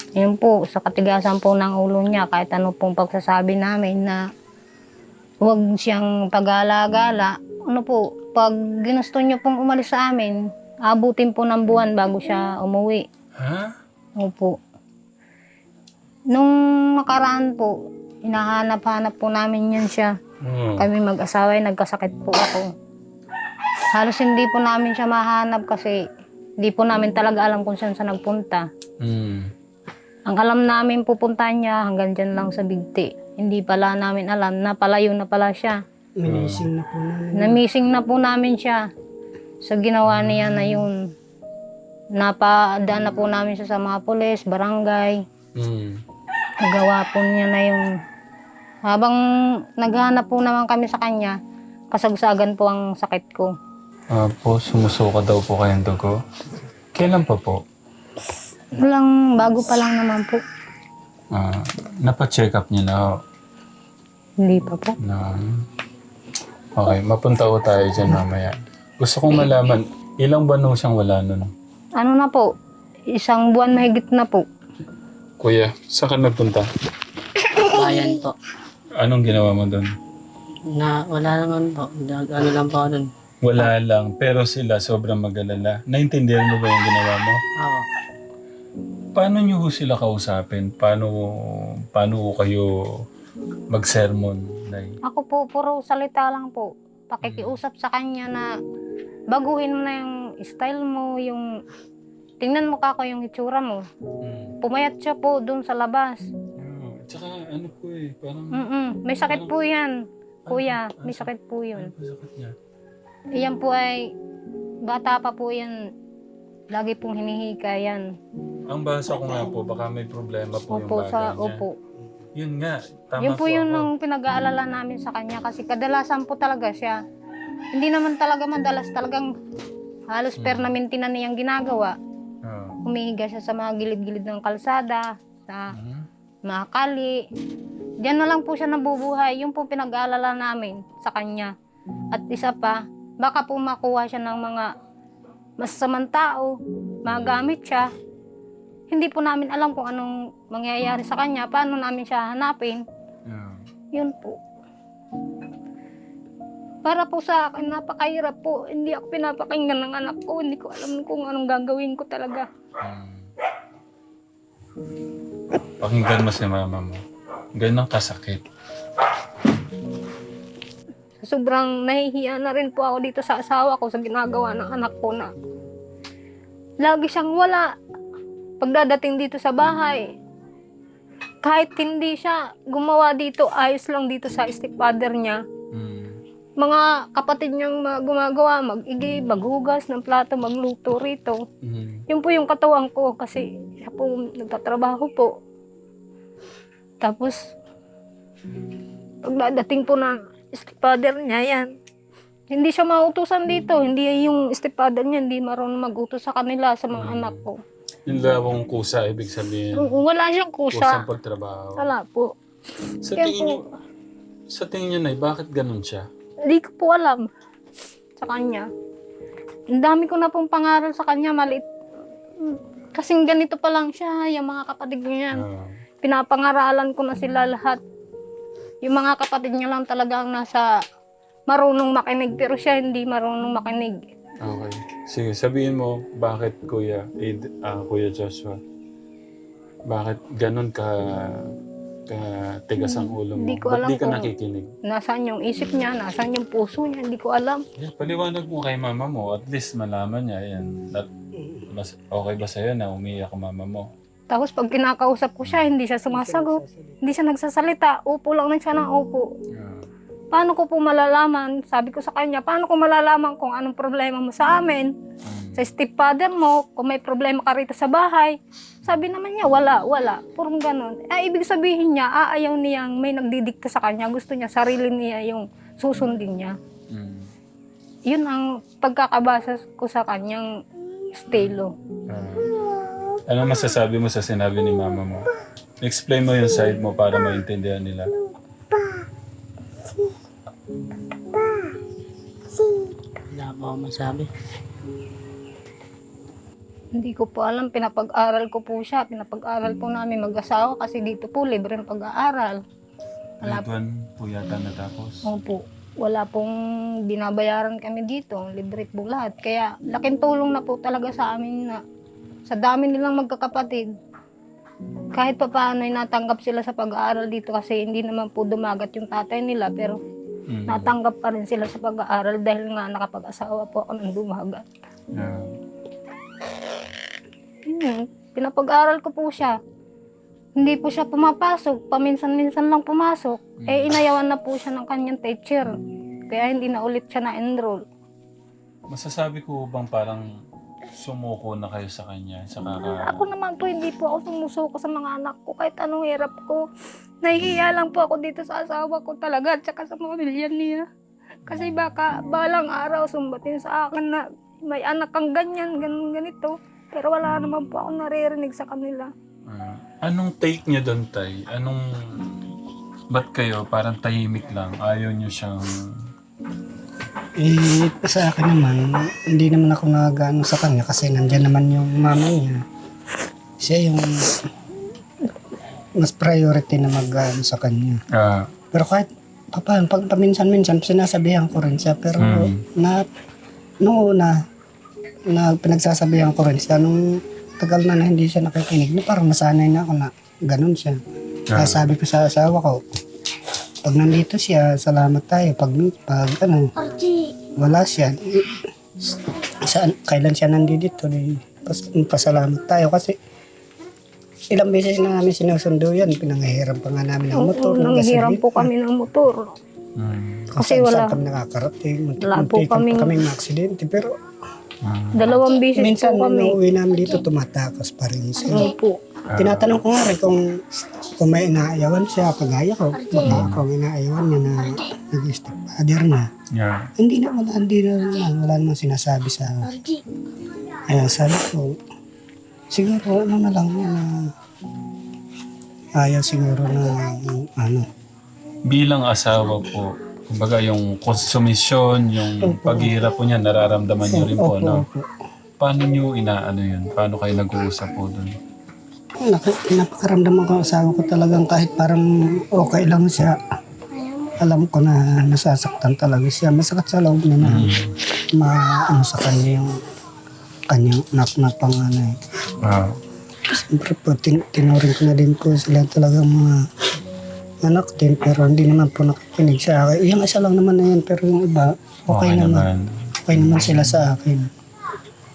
Yun po, sa katigasan po ng ulo niya, kahit ano pong pagsasabi namin na huwag siyang pag-alagala. Ano po, pag ginusto niyo pong umalis sa amin, abutin po ng buwan bago siya umuwi. Ha? Opo. Nung nakaraan po, hinahanap-hanap po namin yan siya. Hmm. Kami mag-asawa ay nagkasakit po ako. Halos hindi po namin siya mahanap kasi hindi po namin talaga alam kung saan siya nagpunta. Hmm. Ang alam namin pupuntahan niya hanggang dyan lang sa Bigti. Hindi pala namin alam na palayo na pala siya. Minising na po namin. Na-missing na po namin siya sa ginawa niya na yun. Napadaan na po namin siya sa mga pulis, barangay. Hmm. Nagawa po niya na yung... Habang naghahanap po naman kami sa kanya, kasagsagan po ang sakit ko. Ah, po, sumusuka daw po kayong dugo. Kailan pa po? Walang bago pa lang naman po. Ah, napa-check up niyo na ho. Hindi pa po. na... Okay, mapunta ko tayo dyan mamaya. Gusto kong malaman, ilang buwan ho siyang wala nun? Ano na po? Isang buwan mahigit na po. Kuya, saan ka nagpunta? Bayan po. Anong ginawa mo doon? Na, wala naman po. Nag, ano lang po ako doon. Wala lang, pero sila sobrang mag-alala. Naintindihan mo ba yung ginawa mo? Ako. Paano niyo ho sila kausapin? Paano, paano ho kayo mag-sermon? Nay? Ako po, puro salita lang po. Pakikiusap sa kanya na baguhin mo na yung style mo, yung... Tingnan mo kako yung itsura mo. Hmm. Pumayat siya po doon sa labas. Oh, tsaka ano po eh, parang... Mm-mm. May sakit po yan. Kuya, Ano- may sakit po Ano yun. po sakit niya? Iyan po ay, bata pa po yan. Lagi pong hinihika yan. Ang basa ko nga po, baka may problema po yung Opo, bagay sa, niya. opo. Yun nga, tama Yun po yun ako. ang pinag-aalala namin sa kanya kasi kadalasan po talaga siya. Hindi naman talaga madalas talagang halos Hmm. permanente na niyang ginagawa. Ah. Humihiga siya sa mga gilid-gilid ng kalsada, sa Mhm. mga kali. Diyan na lang po siya nabubuhay. Yung po pinag-aalala namin sa kanya. At isa pa, baka po makuha siya ng mga masasamang tao, magamit siya. Hindi po namin alam kung anong mangyayari sa kanya, paano namin siya hanapin. Yeah. Yun po. Para po sa akin, napakahirap po. Hindi ako pinapakinggan ng anak ko. Hindi ko alam kung anong gagawin ko talaga. Mm. Pakinggan mo si mama mo. Ganang kasakit. Sobrang nahihiya na rin po ako dito sa asawa ko sa ginagawa ng anak ko na lagi siyang wala. Pagdadating dito sa bahay, kahit hindi siya gumawa dito, ayos lang dito sa stepfather niya. Mm. mga kapatid niyang ma- gumagawa, mag-igi, maghugas ng plato, magluto rito. Mm. Yun po yung katawan ko kasi siya po nagtatrabaho po. Tapos, pagdating po ng stepfather niya, yan. Hindi siya mautusan dito. Hindi yung stepfather niya, hindi marunong mag-utos sa kanila, sa mga Mm. anak ko. Yung labong kusa, ibig sabihin. Wala siyang Kusang kusa. pagtrabaho. Wala po. Sa Kaya tingin niyo, po, sa tingin niyo, Nay, bakit ganun siya? Hindi ko po alam sa kanya. Ang dami ko na pong pangaral sa kanya, maliit. Kasing ganito pa lang siya, yung mga kapatid niya. Ah. Pinapangaralan ko na sila lahat. Yung mga kapatid niya lang talagang nasa marunong makinig, pero siya hindi marunong makinig. Okay. Sige, sabihin mo, bakit Kuya, Ed, ah, Kuya Joshua? Bakit ganun ka, ka tigas ang ulo mo? Hindi ko Ba't alam di ka kung- nakikinig? Nasaan yung isip niya, nasaan yung puso niya, hindi ko alam. Yeah, paliwanag mo kay mama mo, at least malaman niya, yan, mas, okay ba sa'yo na umiyak ang mama mo? Tapos pag kinakausap ko siya, hindi siya sumasagot. Hindi siya nagsasalita. Upo lang na siya ng upo. Yeah. Paano ko po malalaman? Sabi ko sa kanya, paano ko malalaman kung anong problema mo sa amin? Mm. Sa stepfather mo, kung may problema ka rito sa bahay. Sabi naman niya, wala, wala. Purong ganun. Eh, ibig sabihin niya, aayaw niyang may nagdidikta sa kanya. Gusto niya, sarili niya yung susundin niya. Yun ang pagkakabasa ko sa kanyang estilo. Ano masasabi mo sa sinabi ni mama mo? Explain mo yung side mo para maintindihan nila. Wala po ako masabi. Hindi ko po alam, pinapag-aral ko po siya. Pinapag-aral po namin mag-asawa kasi dito po libre ang pag-aaral. Wala Grade one po yata natapos. Opo. Wala pong binabayaran kami dito. Libre po lahat. Kaya laking tulong na po talaga sa amin na sa dami nilang magkakapatid. Kahit pa paano ay natanggap sila sa pag-aaral dito kasi hindi naman po dumagat yung tatay nila pero Mm. natanggap pa rin sila sa pag-aaral dahil nga nakapag-asawa po ako ng dumagat. Yeah. Yun, pinapag-aral ko po siya. Hindi po siya pumapasok, paminsan-minsan lang pumasok. Eh, inayawan na po siya ng kanyang teacher. Kaya hindi na ulit siya na-enroll. Masasabi ko bang parang sumuko na kayo sa kanya sa kaka... Ako naman po, hindi po ako sumusuko sa mga anak ko. Kahit anong hirap ko. Nahihiya lang po ako dito sa asawa ko talaga at saka sa pamilya niya. Kasi baka balang araw sumbatin sa akin na may anak kang ganyan, ganun, ganito. Pero wala naman po ako naririnig sa kanila. Ah, anong take niya doon, Tay? Anong... Ba't kayo parang tahimik lang? Ayaw niyo siyang... Eh, sa akin naman, hindi naman ako nagano sa kanya kasi nandyan naman yung mama niya. Siya yung mas priority na mag sa kanya. Ah, Pero kahit paano, pag paminsan-minsan, sinasabihan ko rin siya. Pero Mm. na, noong una, na pinagsasabihan ko rin siya, nung tagal na na hindi siya nakikinig, na parang nasanay na ako na ganun siya. Kaya ah, sabi ko sa asawa ko, pag nandito siya, salamat tayo. Pag, pag ano, wala siya, saan, kailan siya nandito, di, pas, pasalamat tayo. Kasi ilang beses na namin sinusundo yan, pinangahiram pa nga namin ng motor. Oo, gasolina. po kami ng motor. mm, Kung Kasi saan- wala- saan kami nakakarating. Wala po pa kami aksidente. Pero ah, Dalawang beses minsan po kami. nung uwi namin dito, tumatakas pa rin siya. Oo po. Ah, Tinatanong ko nga rin kung, kung may inaayawan siya, kagaya ko. Baka kung inaayawan niya na nag-stepfather niya. yeah. Hindi na, wala, hindi na wala namang sinasabi sa Ayan, sabi ko, siguro ano na lang yan na ayaw siguro na ano. Bilang asawa po, kumbaga yung konsumisyon, yung paghihirap po niya, nararamdaman niyo rin po, no? opo. Paano niyo inaano yun? Paano kayo nag-uusap po doon? Nak- napakaramdaman ko ang asawa ko talagang kahit parang okay lang siya. Alam ko na nasasaktan talaga siya. Masakit sa loob niya na maano sa kanya yung kanyang anak na panganay. Ah, Siyempre po, tin- tinuring ko na din po sila talagang mga anak din pero hindi naman po nakikinig sa akin. Yung isa lang naman na yan pero yung iba okay, naman. Okay naman sila sa akin.